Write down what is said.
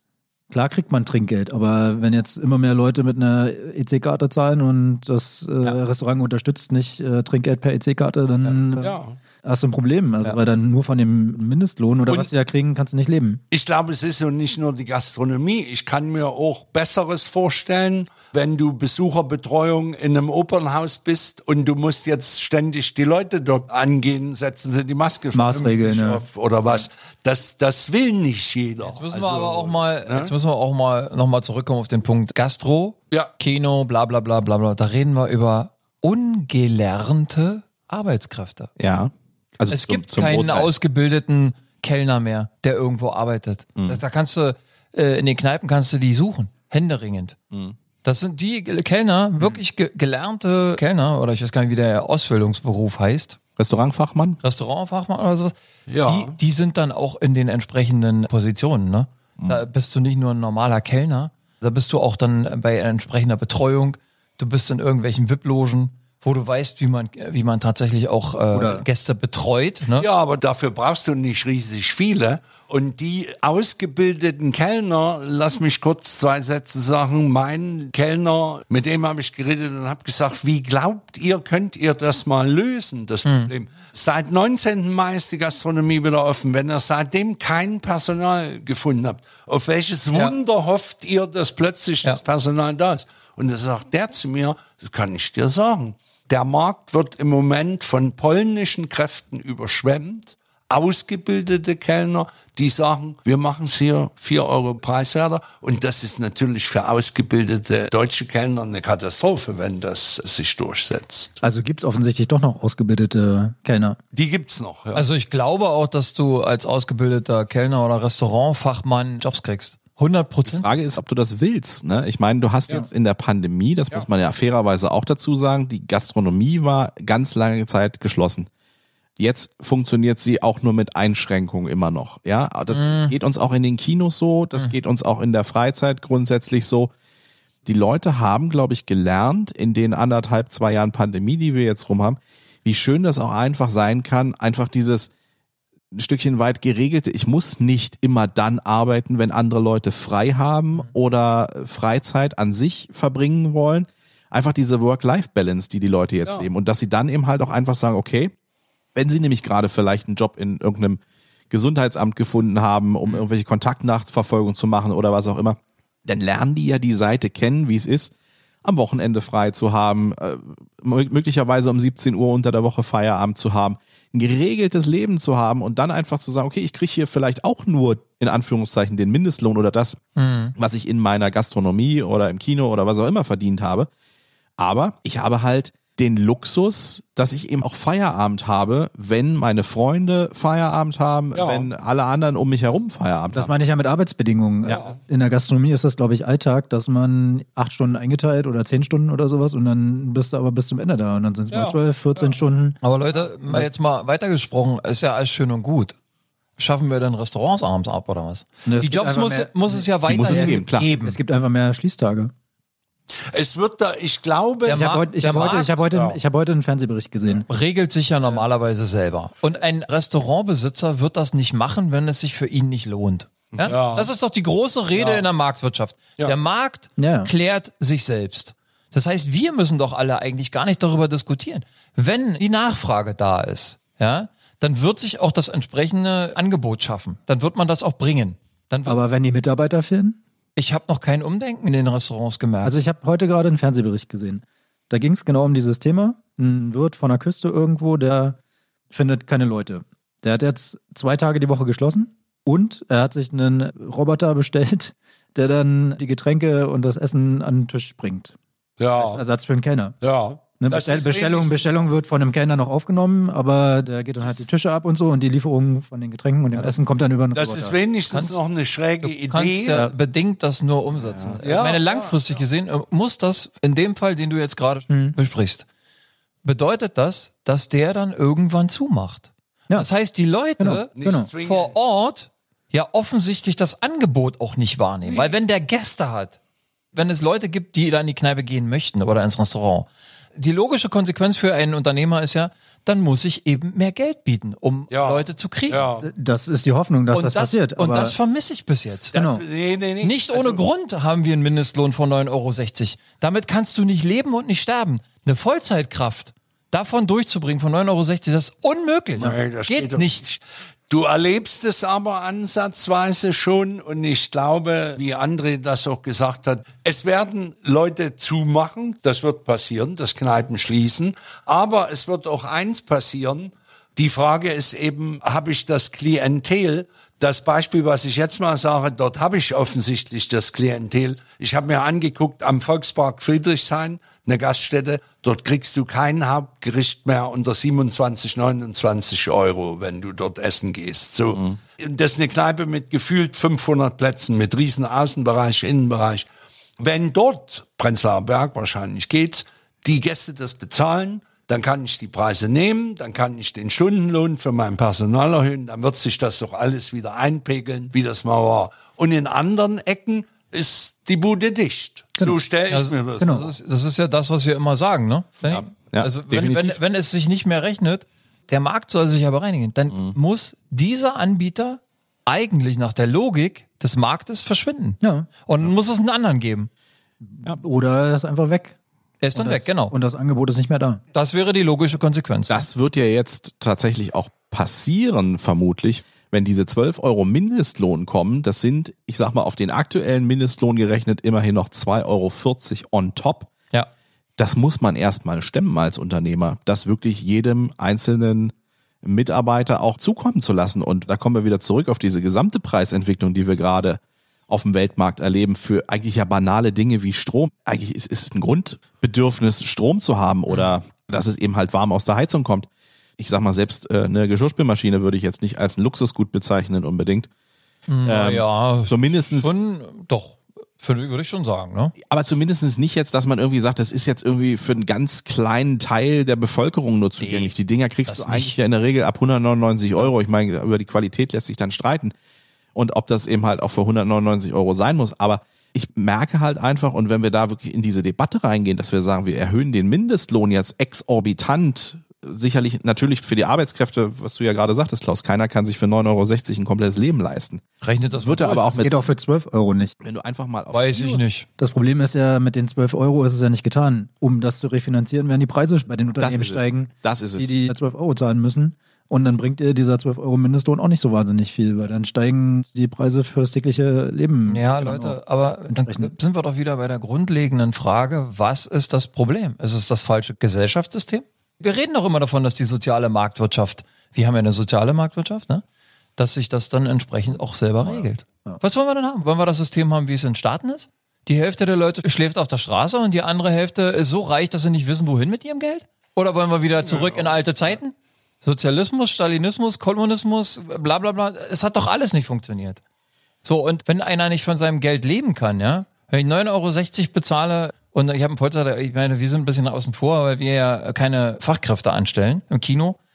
Klar kriegt man Trinkgeld, aber wenn jetzt immer mehr Leute mit einer EC-Karte zahlen und das äh, Restaurant unterstützt nicht äh, Trinkgeld per EC-Karte, dann äh, Ja. hast du ein Problem. Also weil dann nur von dem Mindestlohn oder Und- was die da kriegen, kannst du nicht leben. Ich glaube, es ist und nicht nur die Gastronomie. Ich kann mir auch Besseres vorstellen, wenn du Besucherbetreuung in einem Opernhaus bist und du musst jetzt ständig die Leute dort angehen, setzen sie die Maske Maßregeln, vernünftig ja. auf oder was. Das, das will nicht jeder. Jetzt müssen also, wir aber auch mal, jetzt müssen wir auch mal nochmal zurückkommen auf den Punkt Gastro, Ja. Kino, bla bla bla bla bla. Da reden wir über ungelernte Arbeitskräfte. Ja. Also Es zum- gibt zum keinen Großteil. ausgebildeten Kellner mehr, der irgendwo arbeitet. Mhm. Da, da kannst du, äh, in den Kneipen kannst du die suchen, händeringend. Mhm. Das sind die Ge- Kellner, wirklich ge gelernte Kellner, oder ich weiß gar nicht, wie der Ausbildungsberuf heißt. Restaurantfachmann? Restaurantfachmann oder sowas. Ja. Die, die sind dann auch in den entsprechenden Positionen, ne? Mhm. Da bist du nicht nur ein normaler Kellner, da bist du auch dann bei entsprechender Betreuung, du bist in irgendwelchen VIP-Logen wo du weißt, wie man, wie man tatsächlich auch äh, Oder- Gäste betreut. Ne? Ja, aber dafür brauchst du nicht riesig viele. Und die ausgebildeten Kellner, lass mich kurz zwei Sätze sagen, mein Kellner, mit dem habe ich geredet und habe gesagt, wie glaubt ihr, könnt ihr das mal lösen, das Problem? Seit 19. Mai ist die Gastronomie wieder offen. Wenn ihr seitdem kein Personal gefunden habt, auf welches Wunder hofft ihr, dass plötzlich das Personal da ist? Und das sagt der zu mir, das kann ich dir sagen. Der Markt wird im Moment von polnischen Kräften überschwemmt. Ausgebildete Kellner, die sagen, wir machen es hier vier Euro preiswerter. Und das ist natürlich für ausgebildete deutsche Kellner eine Katastrophe, wenn das sich durchsetzt. Also gibt es offensichtlich doch noch ausgebildete Kellner. Die gibt's noch. Ja. Also ich glaube auch, dass du als ausgebildeter Kellner oder Restaurantfachmann Jobs kriegst. 100 Prozent. Frage ist, ob du das willst. Ne? Ich meine, du hast jetzt in der Pandemie, das muss man ja fairerweise auch dazu sagen, die Gastronomie war ganz lange Zeit geschlossen. Jetzt funktioniert sie auch nur mit Einschränkungen immer noch. Ja, das geht uns auch in den Kinos so, das geht uns auch in der Freizeit grundsätzlich so. Die Leute haben, glaube ich, gelernt in den anderthalb, zwei Jahren Pandemie, die wir jetzt rum haben, wie schön das auch einfach sein kann, einfach dieses ein Stückchen weit geregelte, ich muss nicht immer dann arbeiten, wenn andere Leute frei haben oder Freizeit an sich verbringen wollen. Einfach diese Work-Life-Balance, die die Leute jetzt leben. Und dass sie dann eben halt auch einfach sagen, okay, wenn sie nämlich gerade vielleicht einen Job in irgendeinem Gesundheitsamt gefunden haben, um irgendwelche Kontaktnachverfolgung zu machen oder was auch immer, dann lernen die ja die Seite kennen, wie es ist, am Wochenende frei zu haben, äh, mö- möglicherweise um 17 Uhr unter der Woche Feierabend zu haben, ein geregeltes Leben zu haben und dann einfach zu sagen, okay, ich kriege hier vielleicht auch nur in Anführungszeichen den Mindestlohn oder das, was ich in meiner Gastronomie oder im Kino oder was auch immer verdient habe. Aber ich habe halt den Luxus, dass ich eben auch Feierabend habe, wenn meine Freunde Feierabend haben, Ja. wenn alle anderen um mich herum Feierabend Das haben. meine ich ja mit Arbeitsbedingungen. In der Gastronomie ist das, glaube ich, Alltag, dass man acht Stunden eingeteilt oder zehn Stunden oder sowas und dann bist du aber bis zum Ende da und dann sind es mal zwölf, 14 Stunden. Aber Leute, mal jetzt mal weitergesprochen, ist ja alles schön und gut. Schaffen wir dann Restaurants abends ab oder was? Ne, es Die gibt Jobs einfach muss, mehr- muss es ja Die weiterhin muss es geben, klar. Mhm. Es gibt einfach mehr Schließtage. Es wird da, ich glaube, Der Ich habe Markt- heute, ich der hab heute, ich hab Markt- heute, ich hab heute einen Fernsehbericht gesehen. regelt sich ja normalerweise selber. Und ein Restaurantbesitzer wird das nicht machen, wenn es sich für ihn nicht lohnt. Ja? Ja. Das ist doch die große Rede in der Marktwirtschaft. Der Markt Ja. klärt sich selbst. Das heißt, wir müssen doch alle eigentlich gar nicht darüber diskutieren. Wenn die Nachfrage da ist, ja, dann wird sich auch das entsprechende Angebot schaffen. Dann wird man das auch bringen. Dann wird, Aber wenn die Mitarbeiter fehlen? ich habe noch kein Umdenken in den Restaurants gemerkt. Also ich habe heute gerade einen Fernsehbericht gesehen. Da ging es genau um dieses Thema. Ein Wirt von der Küste irgendwo, der findet keine Leute. Der hat jetzt zwei Tage die Woche geschlossen und er hat sich einen Roboter bestellt, der dann die Getränke und das Essen an den Tisch bringt. Als ja, Ersatz für den Kellner. ja. Ne, Das Bestell ist Bestellung, wenigstens- Bestellung wird von dem Kellner noch aufgenommen, aber der geht dann halt die Tische ab und so und die Lieferung von den Getränken und dem Essen kommt dann über einen Das Roboter. ist wenigstens Kannst- noch eine Du schräge Idee. kannst ja bedingt das nur umsetzen. Ja, ich meine, ja, langfristig gesehen äh, muss das in dem Fall, den du jetzt gerade Mhm. besprichst, bedeutet das, dass der dann irgendwann zumacht. Ja. Das heißt, die Leute Nicht Genau. zwingend. vor Ort ja offensichtlich das Angebot auch nicht wahrnehmen. Weil wenn der Gäste hat, wenn es Leute gibt, die da in die Kneipe gehen möchten oder ins Restaurant, die logische Konsequenz für einen Unternehmer ist ja, dann muss ich eben mehr Geld bieten, um Ja. Leute zu kriegen. ja. das ist die Hoffnung, dass Und das, das, passiert. und aber das vermisse ich bis jetzt. Das, Genau. nee, nee, nee. Nicht ohne Grund haben wir einen Mindestlohn von 9,60 Euro. Damit kannst du nicht leben und nicht sterben. Eine Vollzeitkraft davon durchzubringen von 9,60 Euro, das ist unmöglich. Nee, das geht, geht doch nicht. Du erlebst es aber ansatzweise schon und ich glaube, wie André das auch gesagt hat, es werden Leute zumachen, das wird passieren, das Kneipen schließen, aber es wird auch eins passieren, die Frage ist eben, habe ich das Klientel? Das Beispiel, was ich jetzt mal sage, dort habe ich offensichtlich das Klientel. Ich habe mir angeguckt am Volkspark Friedrichshain, eine Gaststätte, dort kriegst du kein Hauptgericht mehr unter 27, 29 Euro, wenn du dort essen gehst. So. Mhm. Und Das ist eine Kneipe mit gefühlt 500 Plätzen, mit riesen Außenbereich, Innenbereich. Wenn dort, Prenzlauer Berg wahrscheinlich geht's, die Gäste das bezahlen, dann kann ich die Preise nehmen, dann kann ich den Stundenlohn für mein Personal erhöhen, dann wird sich das doch alles wieder einpegeln, wie das mal war. Und in anderen Ecken ist die Bude dicht. So stelle ich mir das. Also, genau. Das ist, das ist ja das, was wir immer sagen, ne? Danny? Ja, also wenn, definitiv. wenn, wenn es sich nicht mehr rechnet, der Markt soll sich aber reinigen, dann Mhm. muss dieser Anbieter eigentlich nach der Logik des Marktes verschwinden. Ja. Und muss es einen anderen geben. Oder er ist einfach weg. Er ist dann Das- weg, genau. Und das Angebot ist nicht mehr da. das wäre die logische Konsequenz. Das wird ja jetzt tatsächlich auch passieren, vermutlich, wenn diese 12 Euro Mindestlohn kommen. Das sind, ich sag mal, auf den aktuellen Mindestlohn gerechnet immerhin noch 2,40 Euro on top. ja. Das muss man erstmal stemmen als Unternehmer, das wirklich jedem einzelnen Mitarbeiter auch zukommen zu lassen. Und da kommen wir wieder zurück auf diese gesamte Preisentwicklung, die wir gerade auf dem Weltmarkt erleben, für eigentlich ja banale Dinge wie Strom. Eigentlich ist, ist es ein Grundbedürfnis, Strom zu haben oder dass es eben halt warm aus der Heizung kommt. Ich sag mal, selbst äh, eine Geschirrspülmaschine würde ich jetzt nicht als ein Luxusgut bezeichnen unbedingt. Ähm, ja, So mindestens schon, doch, für- würde ich schon sagen, ne? aber zumindest nicht jetzt, dass man irgendwie sagt, das ist jetzt irgendwie für einen ganz kleinen Teil der Bevölkerung nur zugänglich. die Dinger kriegst du das eigentlich nicht. ja in der Regel ab 199 Euro. Ich meine, über die Qualität lässt sich dann streiten. Und ob das eben halt auch für 199 Euro sein muss. Aber ich merke halt einfach, und wenn wir da wirklich in diese Debatte reingehen, dass wir sagen, wir erhöhen den Mindestlohn jetzt exorbitant, sicherlich natürlich für die Arbeitskräfte, was du ja gerade sagtest, Klaus, keiner kann sich für 9,60 Euro ein komplettes Leben leisten. Rechnet das Wird mal er aber durch. auch Das mit, geht auch für 12 Euro nicht. wenn du einfach mal auf Weiß ich nicht. Das Problem ist ja, mit den 12 Euro ist es ja nicht getan. Um das zu refinanzieren, werden die Preise bei den Unternehmen ist es. steigen, Das ist es. die die 12 Euro zahlen müssen. Und dann bringt ihr dieser 12 Euro Mindestlohn auch nicht so wahnsinnig viel, weil dann steigen die Preise fürs tägliche Leben. Ja, Genau. Leute, aber dann Entsprechend. sind wir doch wieder bei der grundlegenden Frage, was ist das Problem? Ist es das falsche Gesellschaftssystem? Wir reden doch immer davon, dass die soziale Marktwirtschaft, wir haben ja eine soziale Marktwirtschaft, ne? dass sich das dann entsprechend auch selber regelt. Was wollen wir denn haben? Wollen wir das System haben, wie es in Staaten ist? Die Hälfte der Leute schläft auf der Straße und die andere Hälfte ist so reich, dass sie nicht wissen, wohin mit ihrem Geld? Oder wollen wir wieder zurück in alte Zeiten? Sozialismus, Stalinismus, Kommunismus, bla bla bla. Es hat doch alles nicht funktioniert. So, und wenn einer nicht von seinem Geld leben kann, ja, wenn ich 9,60 Euro bezahle und ich habe einen Vollzeit, ich meine, wir sind ein bisschen außen vor, weil wir ja keine Fachkräfte anstellen im Kino.